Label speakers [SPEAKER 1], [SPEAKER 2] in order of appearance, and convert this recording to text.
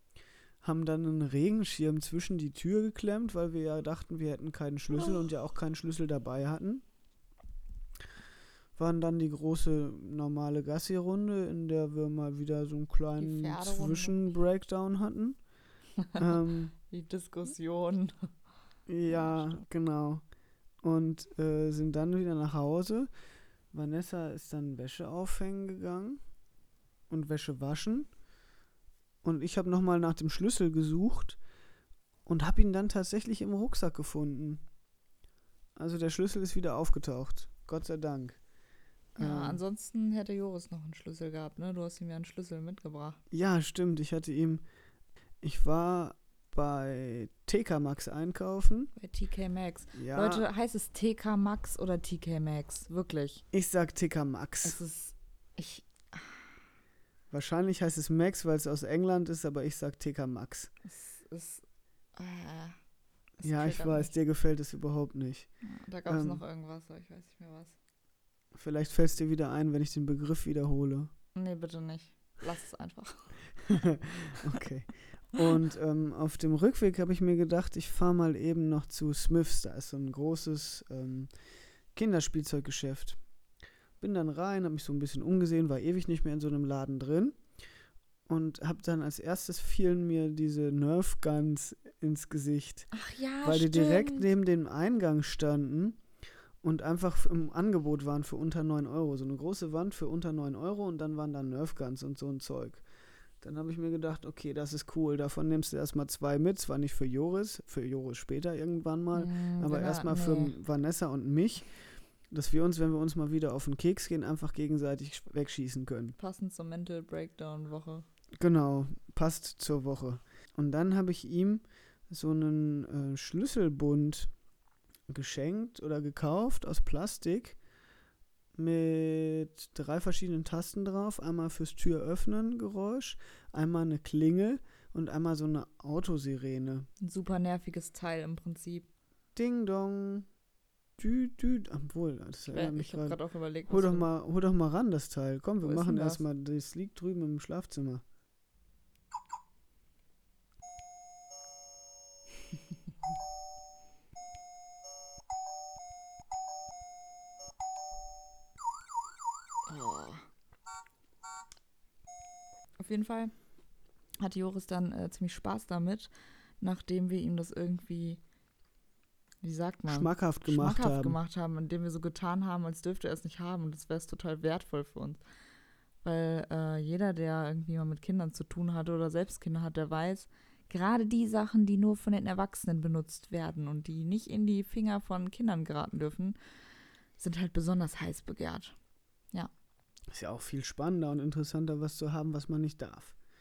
[SPEAKER 1] haben dann einen Regenschirm zwischen die Tür geklemmt, weil wir ja dachten, wir hätten keinen Schlüssel und ja auch keinen Schlüssel dabei hatten. Waren dann die große normale Gassi-Runde, in der wir mal wieder so einen kleinen. Zwischenbreakdown hatten. ähm,
[SPEAKER 2] Die Diskussion.
[SPEAKER 1] ja, genau. Und äh, sind dann wieder nach Hause. Vanessa ist dann Wäsche aufhängen gegangen und Wäsche waschen. Und ich habe nochmal nach dem Schlüssel gesucht und habe ihn dann tatsächlich im Rucksack gefunden. Also der Schlüssel ist wieder aufgetaucht. Gott sei Dank.
[SPEAKER 2] Ja,
[SPEAKER 1] Ähm,
[SPEAKER 2] ansonsten hätte Joris noch einen Schlüssel gehabt, ne? Du hast ihm ja einen Schlüssel mitgebracht.
[SPEAKER 1] Ja, stimmt. Ich hatte ihm. Ich war bei TK Max einkaufen.
[SPEAKER 2] Bei TK Maxx.
[SPEAKER 1] Ja,
[SPEAKER 2] Leute, heißt es TK Max oder TK Maxx? Wirklich.
[SPEAKER 1] ich sag TK Max.
[SPEAKER 2] Es ist. Ich.
[SPEAKER 1] Wahrscheinlich heißt es Max, weil es aus England ist, aber ich sag TK Max.
[SPEAKER 2] Es ist. Äh, es
[SPEAKER 1] ja, ich weiß,
[SPEAKER 2] mich.
[SPEAKER 1] dir gefällt es überhaupt nicht.
[SPEAKER 2] Ja, da gab es
[SPEAKER 1] ähm,
[SPEAKER 2] noch irgendwas, aber ich weiß nicht mehr was.
[SPEAKER 1] Vielleicht fällt es dir wieder ein, wenn ich den Begriff wiederhole.
[SPEAKER 2] Nee, bitte nicht. Lass es einfach.
[SPEAKER 1] okay. Und ähm, auf dem Rückweg habe ich mir gedacht, ich fahre mal eben noch zu Smiths. Da ist so ein großes ähm, Kinderspielzeuggeschäft. Bin dann rein, habe mich so ein bisschen umgesehen, war ewig nicht mehr in so einem Laden drin. Und habe dann als erstes fielen mir diese Nerf Guns ins Gesicht.
[SPEAKER 2] Ach ja,
[SPEAKER 1] weil die direkt neben dem Eingang standen und einfach im Angebot waren für unter 9 Euro. So eine große Wand für unter 9 Euro und dann waren da Nerf Guns und so ein Zeug. Dann habe ich mir gedacht, okay, das ist cool. Davon nimmst du erstmal zwei mit. Zwar nicht für Joris, für Joris später irgendwann mal,
[SPEAKER 2] Mm,
[SPEAKER 1] aber
[SPEAKER 2] genau,
[SPEAKER 1] erstmal
[SPEAKER 2] nee.
[SPEAKER 1] für Vanessa und mich, dass wir uns, wenn wir uns mal wieder auf den Keks gehen, einfach gegenseitig sch- wegschießen können.
[SPEAKER 2] Passend zur Mental Breakdown Woche.
[SPEAKER 1] Genau, passt zur Woche. Und dann habe ich ihm so einen äh, Schlüsselbund geschenkt oder gekauft aus Plastik mit drei verschiedenen Tasten drauf. Einmal fürs Türöffnen Geräusch, einmal eine Klingel und einmal so eine Autosirene.
[SPEAKER 2] Ein super nerviges Teil im Prinzip.
[SPEAKER 1] Ding dong. dü, dü. Obwohl, das erinnert mich gerade.
[SPEAKER 2] auch überlegt,
[SPEAKER 1] Hol doch, mal, hol doch mal ran, das Teil. Komm, wir machen
[SPEAKER 2] das?
[SPEAKER 1] erstmal. Das liegt drüben im Schlafzimmer.
[SPEAKER 2] Auf jeden Fall hatte Joris dann äh, ziemlich Spaß damit, nachdem wir ihm das irgendwie, wie sagt man,
[SPEAKER 1] Schmackhaft gemacht
[SPEAKER 2] schmackhaft
[SPEAKER 1] haben.
[SPEAKER 2] gemacht haben, indem wir so getan haben, als dürfte er es nicht haben. Und das wäre es total wertvoll für uns. Weil äh, jeder, der irgendwie mal mit Kindern zu tun hatte oder selbst Kinder hat, der weiß, gerade die Sachen, die nur von den Erwachsenen benutzt werden und die nicht in die Finger von Kindern geraten dürfen, sind halt besonders heiß begehrt.
[SPEAKER 1] Ist ja auch viel spannender und interessanter, was zu haben, was man nicht darf.